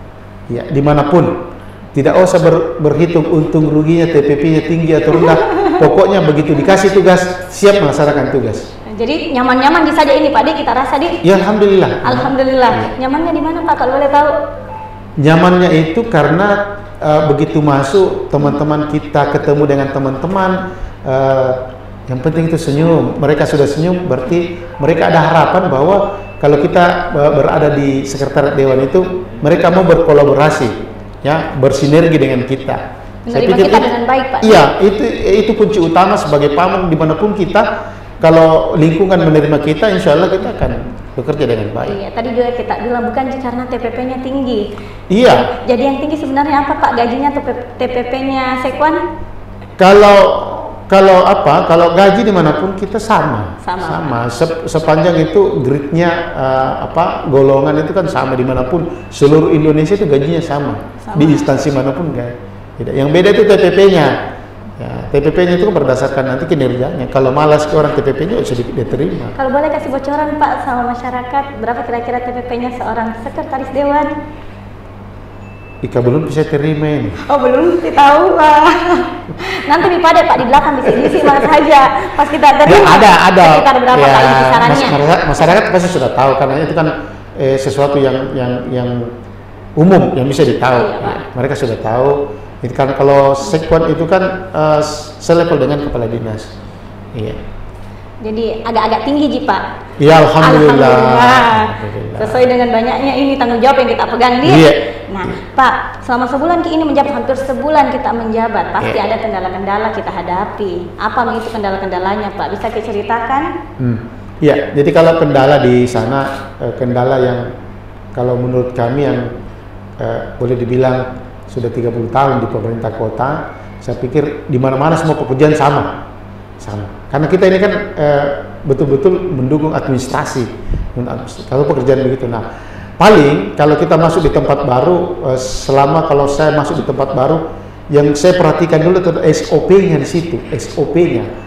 Ya, di mana pun. Tidak usah ber, berhitung untung ruginya, TPP-nya tinggi atau rendah. Pokoknya begitu dikasih tugas, siap melaksanakan tugas. Jadi nyaman-nyaman di saja ini Pak Dik, kita rasa Dik? Ya Alhamdulillah. Alhamdulillah. Ya. Nyamannya di mana Pak kalau boleh tahu? Nyamannya itu karena uh, begitu masuk teman-teman kita ketemu dengan teman-teman uh, yang penting itu senyum. Mereka sudah senyum berarti mereka ada harapan bahwa kalau kita e, berada di sekretariat dewan itu mereka mau berkolaborasi ya bersinergi dengan kita Menerima kita dengan baik, Pak. Iya, itu itu kunci utama sebagai pamong di mana pun kita. Kalau lingkungan menerima kita, insya Allah kita akan bekerja dengan baik. Iya, tadi juga kita bilang bukan karena TPP-nya tinggi. Iya. Jadi yang tinggi sebenarnya apa Pak gajinya atau TPP-nya Sekwan? Kalau kalau apa? Kalau gaji di mana pun kita sama, sama. sama. Sep, sepanjang itu gridnya uh, apa? Golongan itu kan sama di mana pun seluruh Indonesia itu gajinya sama, sama. di instansi mana pun enggak. Tidak. Yang beda itu TPP-nya. Ya, TPP-nya itu kan berdasarkan nanti kinerjanya. Kalau malas ke orang TPP-nya bisa diterima. Kalau boleh kasih bocoran Pak sama masyarakat, berapa kira-kira TPP-nya seorang sekretaris dewan? Ika belum bisa terima ini. Oh belum, tahu Pak. Nanti di pada Pak di belakang bisa diisi mana saja. Pas kita terima. Ya, ada, ada. Kita berapa ya, kisarannya? Masyarakat, masyarakat pasti sudah tahu karena itu kan eh, sesuatu yang yang yang umum yang bisa ditahu. Iya, Mereka sudah tahu itu kan kalau sekwan itu kan uh, selevel dengan kepala dinas. Iya. Jadi agak-agak tinggi Ji Pak. Iya alhamdulillah. alhamdulillah. Sesuai dengan banyaknya ini tanggung jawab yang kita pegang dia. Iya. Nah Pak, selama sebulan ini menjabat hampir sebulan kita menjabat, pasti iya. ada kendala-kendala kita hadapi. Apa itu kendala-kendalanya Pak? Bisa diceritakan? Hmm. Iya, jadi kalau kendala di sana eh, kendala yang kalau menurut kami yang eh, boleh dibilang sudah 30 tahun di pemerintah kota, saya pikir di mana-mana semua pekerjaan sama. Sama. Karena kita ini kan eh, betul-betul mendukung administrasi. Kalau pekerjaan begitu. Nah, paling kalau kita masuk di tempat baru eh, selama kalau saya masuk di tempat baru yang saya perhatikan dulu itu SOP-nya di situ, SOP-nya.